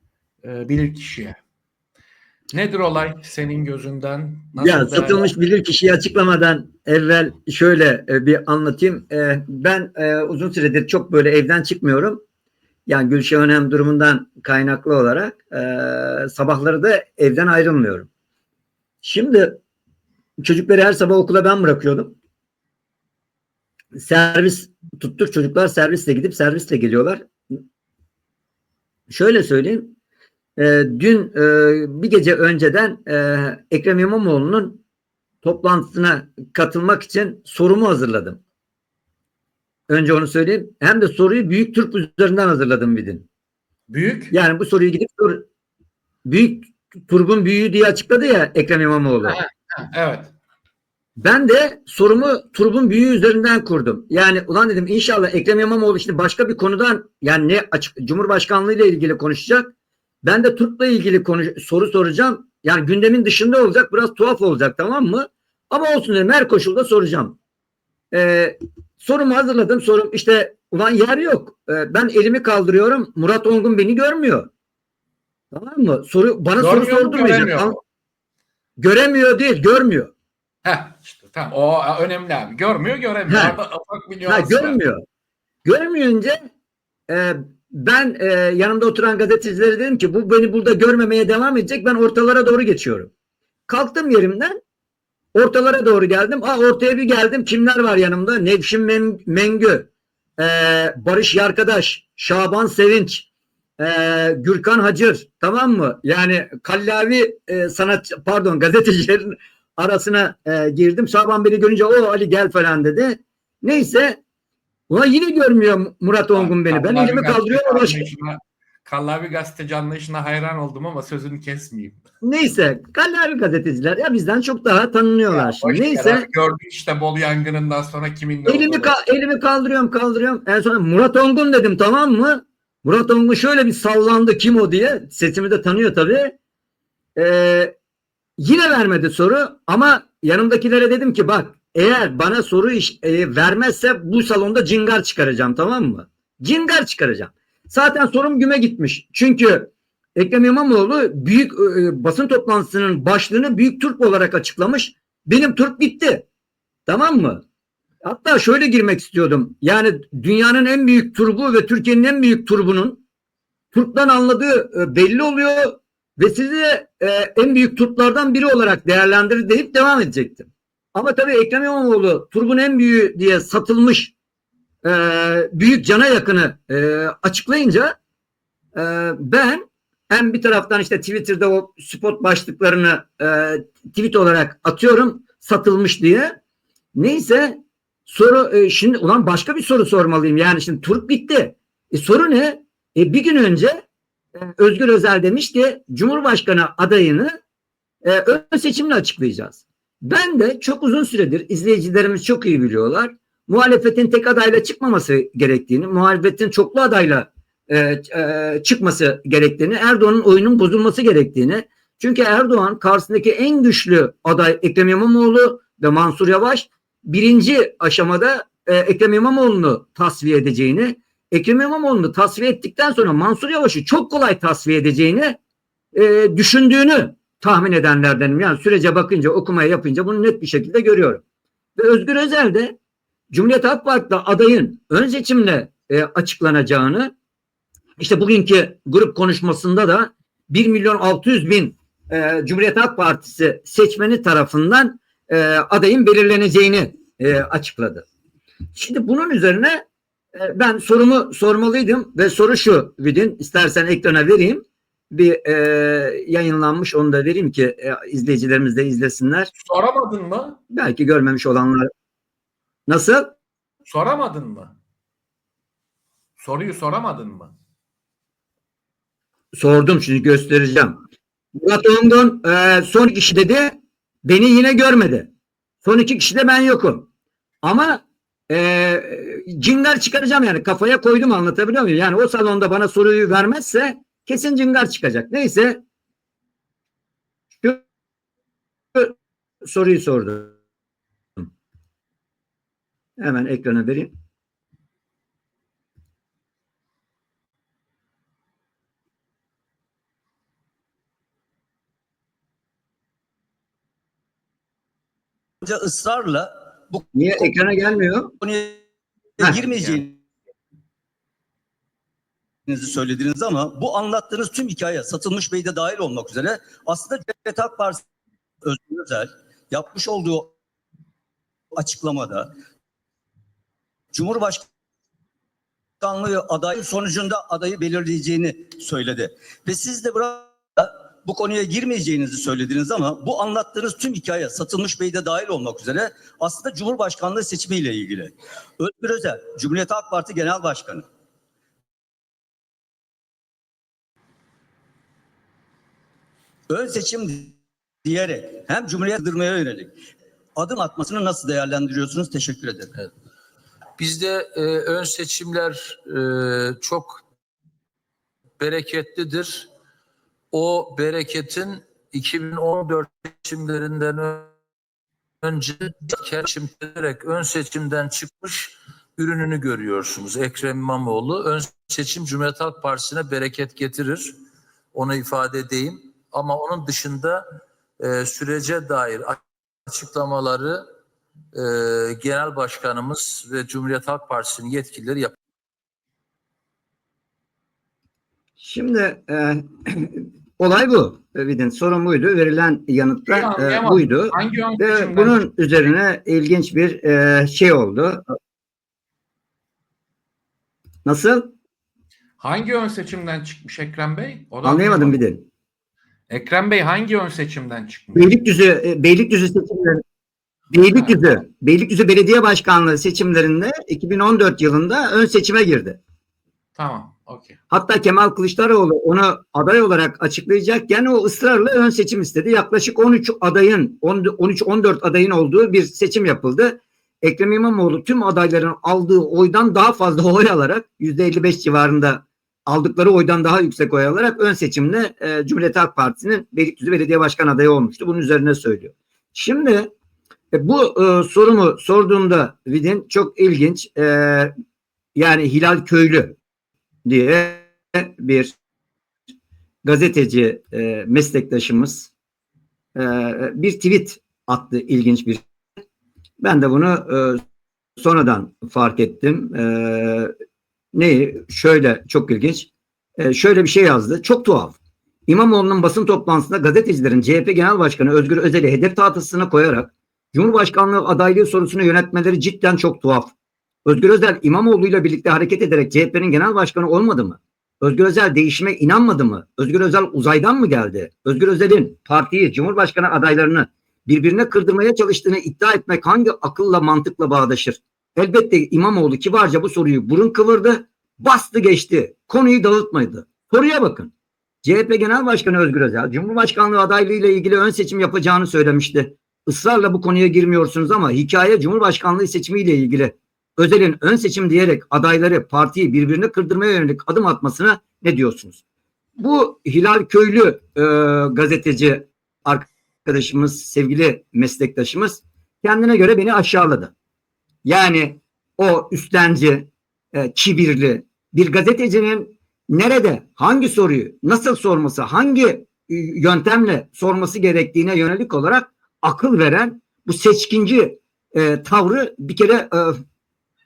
e, bilir kişiye. Nedir olay senin gözünden? Nasıl Ya satılmış bilir kişiyi açıklamadan evvel şöyle e, bir anlatayım. E, Ben e, uzun süredir çok böyle evden çıkmıyorum. Yani Gülşah Önem durumundan kaynaklı olarak e, sabahları da evden ayrılmıyorum. Şimdi çocukları her sabah okula ben bırakıyordum. Servis tuttuk çocuklar servisle gidip servisle geliyorlar. Şöyle söyleyeyim. E, dün e, bir gece önceden e, Ekrem İmamoğlu'nun toplantısına katılmak için sorumu hazırladım. Önce onu söyleyeyim. Hem de soruyu Büyük Türk üzerinden hazırladım bir din. Büyük. Yani bu soruyu gidip sor, Büyük Turgun Büyüğü diye açıkladı ya Ekrem İmamoğlu. Ha. Evet. Ben de sorumu Turgun Büyüğü üzerinden kurdum. Yani ulan dedim inşallah Ekrem İmamoğlu şimdi başka bir konudan yani ne açık Cumhurbaşkanlığı ile ilgili konuşacak. Ben de Türk'le ilgili konuş, soru soracağım. Yani gündemin dışında olacak. Biraz tuhaf olacak tamam mı? Ama olsun dedim her koşulda soracağım. Ee, sorumu hazırladım. Sorum işte ulan yer yok. Ee, ben elimi kaldırıyorum. Murat Ongun beni görmüyor. Tamam mı? Soru bana soru Görmüyor mu, sordurmayacak. göremiyor? Ama- Göremiyor değil, görmüyor. Heh, işte tamam o önemli abi. Görmüyor göremiyor. Ha. Ufak bir Ha, nüans var. görmüyor. Görmeyince e, ben e, yanımda oturan gazetecilere dedim ki bu beni burada görmemeye devam edecek. Ben ortalara doğru geçiyorum. Kalktım yerimden. Ortalara doğru geldim. Aa, ortaya bir geldim. Kimler var yanımda? Nevşin Men- Mengü, e, Barış Yarkadaş, Şaban Sevinç, e, Gürkan Hacır. Tamam mı? Yani Kallavi e, sanat pardon gazetecilerin arasına e, girdim. Şaban beni görünce o Ali gel falan dedi. Neyse Ulan yine görmüyor Murat Ongun beni. Ben elimi kaldırıyorum. Kallavi gazeteci anlayışına hayran oldum ama sözünü kesmeyeyim. Neyse. Kallavi gazeteciler ya bizden çok daha tanınıyorlar Ya, şimdi. Neyse. Gördük işte Bolu yangınından sonra kimin ne Elimi, ka- elimi kaldırıyorum kaldırıyorum. En sonra Murat Ongun dedim tamam mı? Murat Ongun şöyle bir sallandı kim o diye. Sesimi de tanıyor tabii. Ee, yine vermedi soru ama yanımdakilere dedim ki bak eğer bana soru iş, e, vermezse bu salonda cingar çıkaracağım tamam mı? Cingar çıkaracağım. Zaten sorum güme gitmiş. Çünkü Ekrem İmamoğlu büyük e, basın toplantısının başlığını Büyük Türk olarak açıklamış. Benim Türk bitti. Tamam mı? Hatta şöyle girmek istiyordum. Yani dünyanın en büyük turbu ve Türkiye'nin en büyük turbunun Türk'ten anladığı e, belli oluyor ve sizi e, en büyük Türklerden biri olarak değerlendirir deyip devam edecektim. Ama tabii Ekrem İmamoğlu turbun en büyüğü diye satılmış e, büyük cana yakını e, açıklayınca e, ben hem bir taraftan işte Twitter'da o spot başlıklarını e, tweet olarak atıyorum satılmış diye. Neyse soru e, şimdi ulan başka bir soru sormalıyım. Yani şimdi Türk bitti. E, soru ne? E, bir gün önce Özgür Özel demiş ki Cumhurbaşkanı adayını e, ön seçimle açıklayacağız. Ben de çok uzun süredir izleyicilerimiz çok iyi biliyorlar. Muhalefetin tek adayla çıkmaması gerektiğini, muhalefetin çoklu adayla e, e, çıkması gerektiğini, Erdoğan'ın oyunun bozulması gerektiğini. Çünkü Erdoğan karşısındaki en güçlü aday Ekrem İmamoğlu ve Mansur Yavaş birinci aşamada e, Ekrem İmamoğlu'nu tasfiye edeceğini, Ekrem İmamoğlu'nu tasfiye ettikten sonra Mansur Yavaş'ı çok kolay tasfiye edeceğini e, düşündüğünü tahmin edenlerdenim. Yani sürece bakınca, okumaya yapınca bunu net bir şekilde görüyorum. Ve Özgür Özel de Cumhuriyet Halk Partisi'de adayın ön seçimle e, açıklanacağını, işte bugünkü grup konuşmasında da 1 milyon 600 bin e, Cumhuriyet Halk Partisi seçmeni tarafından e, adayın belirleneceğini e, açıkladı. Şimdi bunun üzerine ben sorumu sormalıydım ve soru şu Vidin istersen ekrana vereyim bir e, yayınlanmış onu da vereyim ki e, izleyicilerimiz de izlesinler. Soramadın mı? Belki görmemiş olanlar. Nasıl? Soramadın mı? Soruyu soramadın mı? Sordum şimdi göstereceğim. Murat Ongun e, son iki kişi dedi. Beni yine görmedi. Son iki kişide ben yokum. Ama e, cingar çıkaracağım yani kafaya koydum anlatabiliyor muyum? Yani o salonda bana soruyu vermezse kesin cingar çıkacak. Neyse şu soruyu sordu. Hemen ekrana vereyim. ısrarla bu Niye ekrana gelmiyor? konuya Heh, girmeyeceğinizi söylediniz ama bu anlattığınız tüm hikaye Satılmış Bey de dahil olmak üzere aslında Cumhuriyet Halk Partisi Özgür Özel yapmış olduğu açıklamada Cumhurbaşkanlığı adayı sonucunda adayı belirleyeceğini söyledi. Ve siz de burada bu konuya girmeyeceğinizi söylediniz ama bu anlattığınız tüm hikaye Satılmış Bey de dahil olmak üzere aslında Cumhurbaşkanlığı seçimiyle ilgili. Özgür Özel, Cumhuriyet Halk Parti Genel Başkanı. Ön seçim diyerek hem Cumhuriyet kırdırmaya yönelik adım atmasını nasıl değerlendiriyorsunuz? Teşekkür ederim. Bizde e, ön seçimler e, çok bereketlidir. O bereketin 2014 seçimlerinden önce seçimlerek ön seçimden çıkmış ürününü görüyorsunuz. Ekrem İmamoğlu ön seçim Cumhuriyet Halk Partisi'ne bereket getirir. Onu ifade edeyim. Ama onun dışında e, sürece dair açıklamaları e, Genel Başkanımız ve Cumhuriyet Halk Partisi'nin yetkilileri yap. Şimdi e, olay bu. Vidin sorun buydu. Verilen yanıt da e, buydu. Hangi Ve bunun üzerine ilginç bir e, şey oldu. Nasıl? Hangi ön seçimden çıkmış Ekrem Bey? O da Anlayamadım anlayamadım. Vidin. Ekrem Bey hangi ön seçimden çıkmış? Beylikdüzü e, Beylikdüzü seçimleri Beylikdüzü Beylikdüzü Belediye Başkanlığı seçimlerinde 2014 yılında ön seçime girdi. Tamam, okey. Hatta Kemal Kılıçdaroğlu onu aday olarak açıklayacakken o ısrarla ön seçim istedi. Yaklaşık 13 adayın 13-14 adayın olduğu bir seçim yapıldı. Ekrem İmamoğlu tüm adayların aldığı oydan daha fazla oy alarak %55 civarında aldıkları oydan daha yüksek oy alarak ön seçimle e, Cumhuriyet Halk Partisi'nin Beylikdüzü Belediye Başkan adayı olmuştu. Bunun üzerine söylüyor. Şimdi e, bu e, sorumu sorduğumda Vidin çok ilginç. E, yani Hilal Köylü diye bir gazeteci e, meslektaşımız e, bir tweet attı ilginç bir. Ben de bunu e, sonradan fark ettim. E, neyi? Şöyle çok ilginç. E, şöyle bir şey yazdı. Çok tuhaf. İmamoğlu'nun basın toplantısında gazetecilerin CHP Genel Başkanı Özgür Özel'i hedef tahtasına koyarak Cumhurbaşkanlığı adaylığı sorusunu yönetmeleri cidden çok tuhaf. Özgür Özel İmamoğlu ile birlikte hareket ederek CHP'nin genel başkanı olmadı mı? Özgür Özel değişime inanmadı mı? Özgür Özel uzaydan mı geldi? Özgür Özel'in partiyi, Cumhurbaşkanı adaylarını birbirine kırdırmaya çalıştığını iddia etmek hangi akılla mantıkla bağdaşır? Elbette İmamoğlu kibarca bu soruyu burun kıvırdı, bastı geçti, konuyu dağıtmadı. Soruya bakın. CHP Genel Başkanı Özgür Özel, Cumhurbaşkanlığı adaylığı ile ilgili ön seçim yapacağını söylemişti. Israrla bu konuya girmiyorsunuz ama hikaye Cumhurbaşkanlığı seçimiyle ilgili. Özel'in ön seçim diyerek adayları partiyi birbirine kırdırmaya yönelik adım atmasına ne diyorsunuz? Bu Hilal Köylü e, gazeteci arkadaşımız, sevgili meslektaşımız kendine göre beni aşağıladı. Yani o üstenci, e, kibirli bir gazetecinin nerede, hangi soruyu, nasıl sorması, hangi e, yöntemle sorması gerektiğine yönelik olarak akıl veren bu seçkinci e, tavrı bir kere e,